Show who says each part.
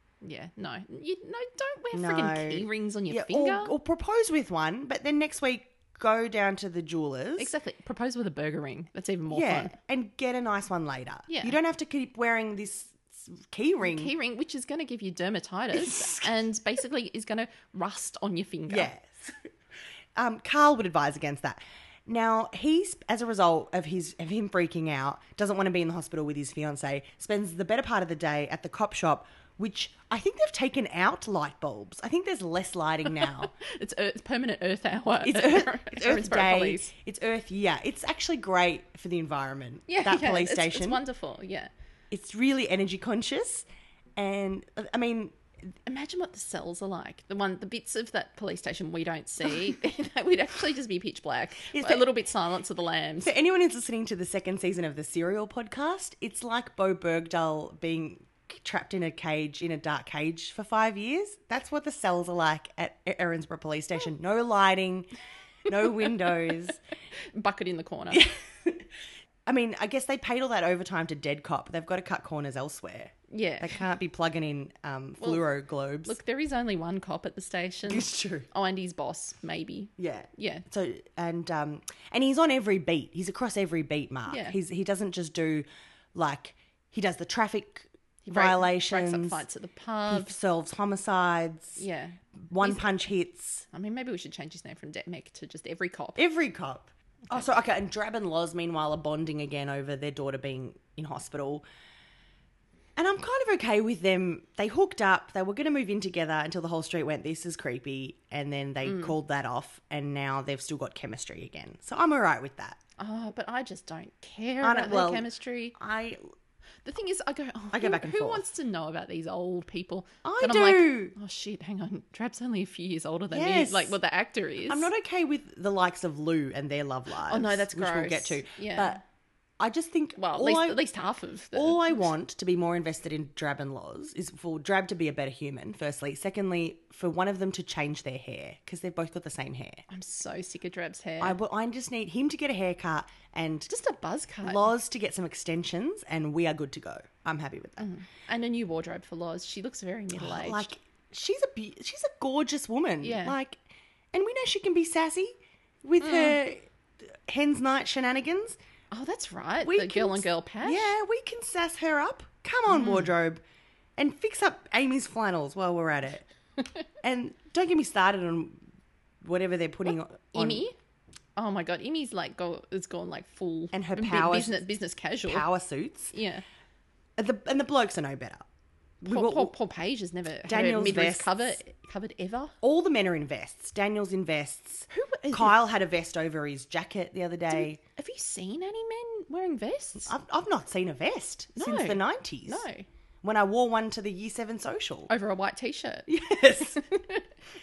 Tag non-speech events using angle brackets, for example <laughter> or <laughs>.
Speaker 1: Yeah, no, you no, don't
Speaker 2: No.
Speaker 1: wear friggin' key rings on your
Speaker 2: Yeah,
Speaker 1: finger.
Speaker 2: Or, or propose with one, but then next week go down to the jewelers.
Speaker 1: Exactly. Propose with a burger ring. That's even more
Speaker 2: Yeah,
Speaker 1: fun.
Speaker 2: and get a nice one later.
Speaker 1: Yeah.
Speaker 2: You don't have to keep wearing this key ring.
Speaker 1: Key ring, which is going to give
Speaker 2: <laughs>
Speaker 1: you dermatitis and basically is going to rust on your finger.
Speaker 2: Yes. <laughs> um, Carl would advise against that. Now he's, as a result of his of him freaking out, doesn't want to be in the hospital with his fiance. Spends the better part of the day at the cop shop, which I think they've taken out light bulbs. I think there's less lighting
Speaker 1: <laughs>
Speaker 2: now.
Speaker 1: <laughs> It's, earth, it's permanent Earth Hour. <laughs>
Speaker 2: It's
Speaker 1: at
Speaker 2: Earth,
Speaker 1: Aero-
Speaker 2: it's
Speaker 1: Aero
Speaker 2: Earth
Speaker 1: Inspire
Speaker 2: Day.
Speaker 1: Police.
Speaker 2: It's Earth Year. It's actually great for the environment.
Speaker 1: Yeah,
Speaker 2: that
Speaker 1: yeah,
Speaker 2: police
Speaker 1: it's-
Speaker 2: station.
Speaker 1: It's wonderful. Yeah.
Speaker 2: it's really energy conscious, and uh, I mean,
Speaker 1: Imagine what the cells are like. The one, the bits of that police station
Speaker 2: <laughs>
Speaker 1: we don't see. <laughs> that would actually just be pitch black.
Speaker 2: Is
Speaker 1: a
Speaker 2: that-
Speaker 1: little bit Silence of the Lambs.
Speaker 2: For anyone who's listening to the second season of the Serial podcast, it's like Bo Bergdahl being trapped in a cage, in a dark cage for five years. That's what the cells are like at E-, Erinsborough Police Station. No lighting, no windows.
Speaker 1: Bucket in the corner.
Speaker 2: I mean, I guess they paid all that overtime to Dead Cop. They've got to cut corners elsewhere.
Speaker 1: <laughs> Yeah.
Speaker 2: They can't be plugging in um, fluoro globes.
Speaker 1: Look, there is only one cop at the
Speaker 2: <laughs>
Speaker 1: station.
Speaker 2: it's true.
Speaker 1: Oh, and his boss, maybe.
Speaker 2: Yeah.
Speaker 1: Yeah.
Speaker 2: So and um and he's on every beat. He's across every beat, Mark.
Speaker 1: Yeah.
Speaker 2: He's he doesn't just do like he does the traffic
Speaker 1: Break-
Speaker 2: violations.
Speaker 1: Breaks up fights at the
Speaker 2: he
Speaker 1: pub.
Speaker 2: solves homicides,
Speaker 1: Yeah.
Speaker 2: one punch hits.
Speaker 1: I mean, maybe we should change his name from Detmec to just Every Cop.
Speaker 2: Every cop. Oh, so okay. And Drab and Loz, meanwhile, are bonding again over their daughter being in hospital. And I'm kind of okay with them. They hooked up. They were going to move in together until the whole street went, this is creepy. And then they
Speaker 1: Mm.
Speaker 2: called that off. And now they've still got chemistry again. So I'm all right with that.
Speaker 1: Oh, but I just don't care
Speaker 2: I
Speaker 1: about
Speaker 2: don't-
Speaker 1: their
Speaker 2: well-
Speaker 1: chemistry.
Speaker 2: I
Speaker 1: The thing is, I go. Oh,
Speaker 2: I go
Speaker 1: who,
Speaker 2: back and
Speaker 1: Who
Speaker 2: forth.
Speaker 1: wants to know about these old people?
Speaker 2: I
Speaker 1: But
Speaker 2: do.
Speaker 1: like, oh shit! Hang on, Drab's only a few years older than
Speaker 2: Yes.
Speaker 1: me. Like, well, the actor is.
Speaker 2: I'm not okay with the likes of Lou and their love lives.
Speaker 1: Oh, no, that's
Speaker 2: which We'll get
Speaker 1: gross.
Speaker 2: to.
Speaker 1: Yeah.
Speaker 2: But I just think
Speaker 1: Well, at
Speaker 2: all
Speaker 1: least,
Speaker 2: I-
Speaker 1: at least half of. The,
Speaker 2: all
Speaker 1: <laughs>
Speaker 2: I want to be more invested in Drab and Laws is for Drab to be a better human, firstly. Secondly, for one of them to change their hair because they've both got the same hair.
Speaker 1: I'm so sick of Drab's hair.
Speaker 2: I, well, I just need him to get a haircut and
Speaker 1: just a buzz cut
Speaker 2: Laws to get some extensions, and we are good to go. I'm happy with that.
Speaker 1: and a new wardrobe for Loz. She looks very middle aged.
Speaker 2: <gasps> Like, she's a be- she's a gorgeous woman.
Speaker 1: Yeah. Mm.
Speaker 2: Like, and we know she can be sassy with her hen's night shenanigans.
Speaker 1: oh, that's right.
Speaker 2: We
Speaker 1: the
Speaker 2: can
Speaker 1: girl on
Speaker 2: s-
Speaker 1: girl patch. Mm.
Speaker 2: Yeah, we can sass her up. Come on, wardrobe, and fix up Amy's flannels while we're at it.
Speaker 1: <laughs>
Speaker 2: and don't get me started on whatever they're putting on
Speaker 1: Imi. Oh my god, Imi's like go has gone like full
Speaker 2: And her
Speaker 1: bu-
Speaker 2: power-
Speaker 1: business business casual.
Speaker 2: power suits.
Speaker 1: Yeah.
Speaker 2: And the, and the blokes are no better. We
Speaker 1: Paul,
Speaker 2: got-
Speaker 1: Paul, Paul Page has never
Speaker 2: Daniel's
Speaker 1: Daniel's had a midriff
Speaker 2: vests.
Speaker 1: cover covered ever.
Speaker 2: all the men are in vests. Daniel's in vests.
Speaker 1: Who is-
Speaker 2: Kyle had a vest over his jacket the other day.
Speaker 1: Have you seen any men wearing vests?
Speaker 2: I've, I've not seen a vest since
Speaker 1: No.
Speaker 2: the nineties.
Speaker 1: No,
Speaker 2: when I wore one to the Year Seven social.
Speaker 1: over a white t-shirt.
Speaker 2: Yes. <laughs>